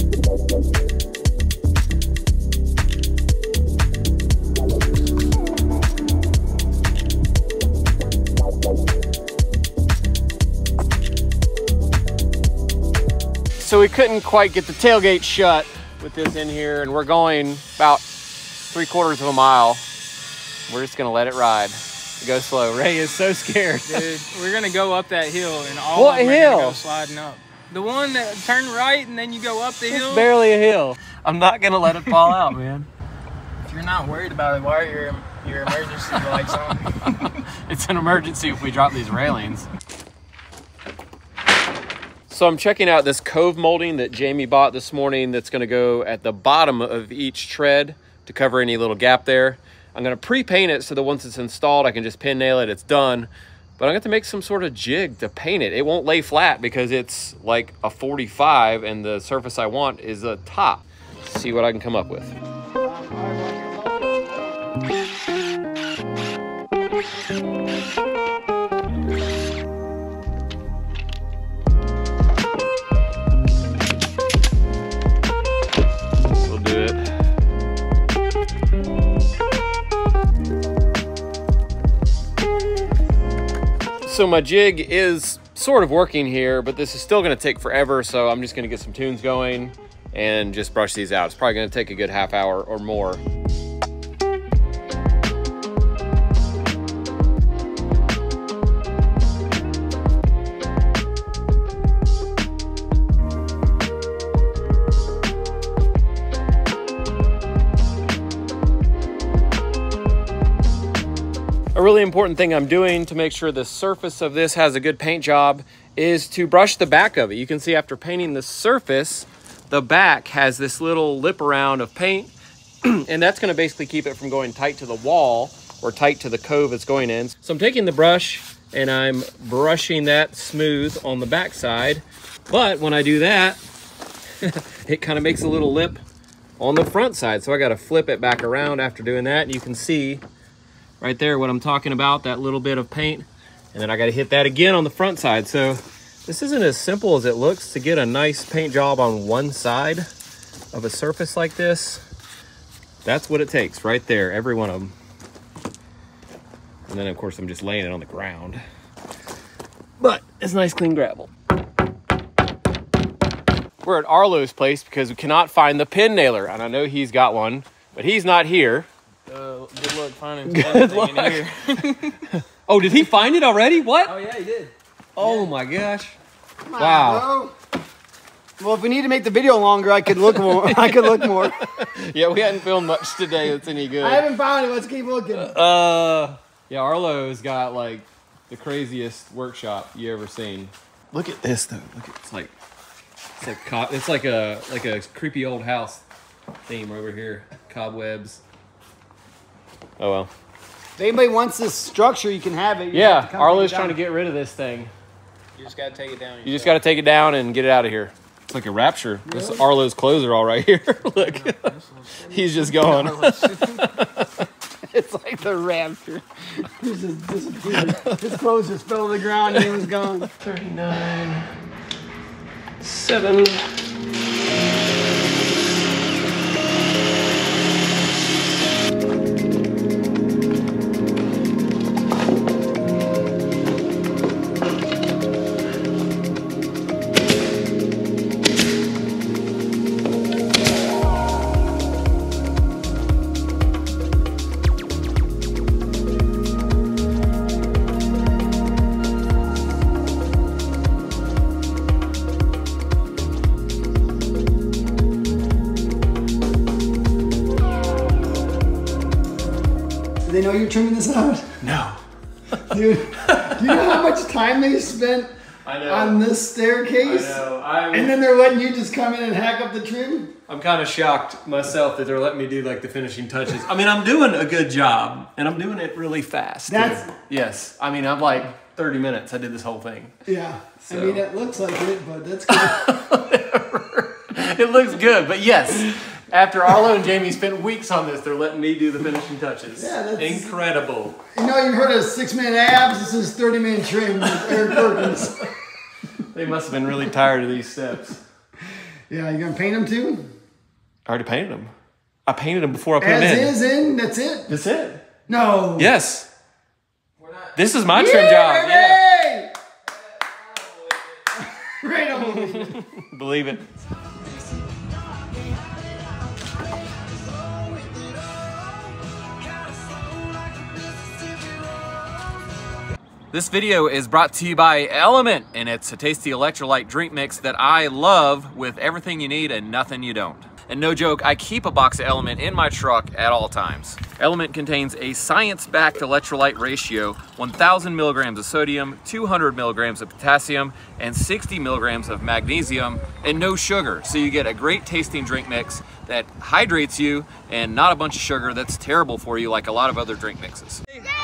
So we couldn't quite get the tailgate shut with this in here, and we're going about three quarters of a mile. We're just gonna let it ride. Go slow. Ray is so scared. Dude, we're gonna go up that hill, and all What of them gonna hill? go sliding up. The one that turn right and then you go up the hill. It's barely a hill. I'm not gonna let it fall out, man. If you're not worried about it, why are your your emergency lights on? it's an emergency if we drop these railings. So I'm checking out this cove molding that Jaime bought this morning that's gonna go at the bottom of each tread to cover any little gap there. I'm gonna pre-paint it so that once it's installed, I can just pin nail it, it's done. But I'm gonna make some sort of jig to paint it. It won't lay flat because it's like a 45 and the surface I want is a top. See what I can come up with. So my jig is sort of working here, but this is still gonna take forever, so I'm just gonna get some tunes going and just brush these out. It's probably gonna take a good half hour or more. A really important thing I'm doing to make sure the surface of this has a good paint job is to brush the back of it. You can see after painting the surface, the back has this little lip around of paint, and that's gonna basically keep it from going tight to the wall or tight to the cove it's going in. So I'm taking the brush and I'm brushing that smooth on the back side. But when I do that, it kind of makes a little lip on the front side. So I gotta flip it back around after doing that. And you can see right there what I'm talking about, that little bit of paint. And then I gotta hit that again on the front side. So this isn't as simple as it looks to get a nice paint job on one side of a surface like this. That's what it takes right there, every one of them. And then of course I'm just laying it on the ground. But it's nice clean gravel. We're at Arlo's place because we cannot find the pin nailer. And I know he's got one, but he's not here. Uh, luck finding Good anything in luck. here. Oh, did he find it already? What? Oh yeah, he did. Oh my gosh. Come on, Wow. bro. Well, if we need to make the video longer, I could look more. I could look more. Yeah, we hadn't filmed much today that's any good. I haven't found it. Let's keep looking. Uh, yeah, Arlo's got like the craziest workshop you ever seen. Look at this though. Look, at, it's like it's like co- it's like a like a creepy old house theme over here. Cobwebs. Oh well. If anybody wants this structure, you can have it. You Yeah, have to come Arlo's trying to get rid of this thing. You just gotta take it down. You just got to take it down and get it out of here. It's like a rapture. This is Arlo's clothes are all right here. Look, he's just gone. It's like the rapture. He just disappeared. His clothes just fell to the ground and he was gone. 39, 7. You're trimming this out? No. Dude, do you know how much time they spent I know. on this staircase? I know. I'm, And then they're letting you just come in and hack up the trim? I'm kind of shocked myself that they're letting me do like the finishing touches. I mean, I'm doing a good job and I'm doing it really fast. too. That's- yes. I mean, I'm like 30 minutes. I did this whole thing. Yeah. So- I mean, it looks like it, but that's good. It looks good, but yes. After Arlo and Jaime spent weeks on this, they're letting me do the finishing touches. Yeah, that's- incredible. you know, you've heard of six man abs. This is 30 man trim with Eric Perkins. They must have been really tired of these steps. Yeah, you gonna paint them too? I already painted them. I painted them before I put As them in. As is in, that's it? That's it. No. Yes. We're not. This is my Yeah, trim job. Yeah. baby! Right on. Believe it. This video is brought to you by LMNT, and it's a tasty electrolyte drink mix that I love with everything you need and nothing you don't. And no joke, I keep a box of LMNT in my truck at all times. LMNT contains a science-backed electrolyte ratio, 1,000 milligrams of sodium, 200 milligrams of potassium, and 60 milligrams of magnesium, and no sugar. So you get a great tasting drink mix that hydrates you and not a bunch of sugar that's terrible for you like a lot of other drink mixes.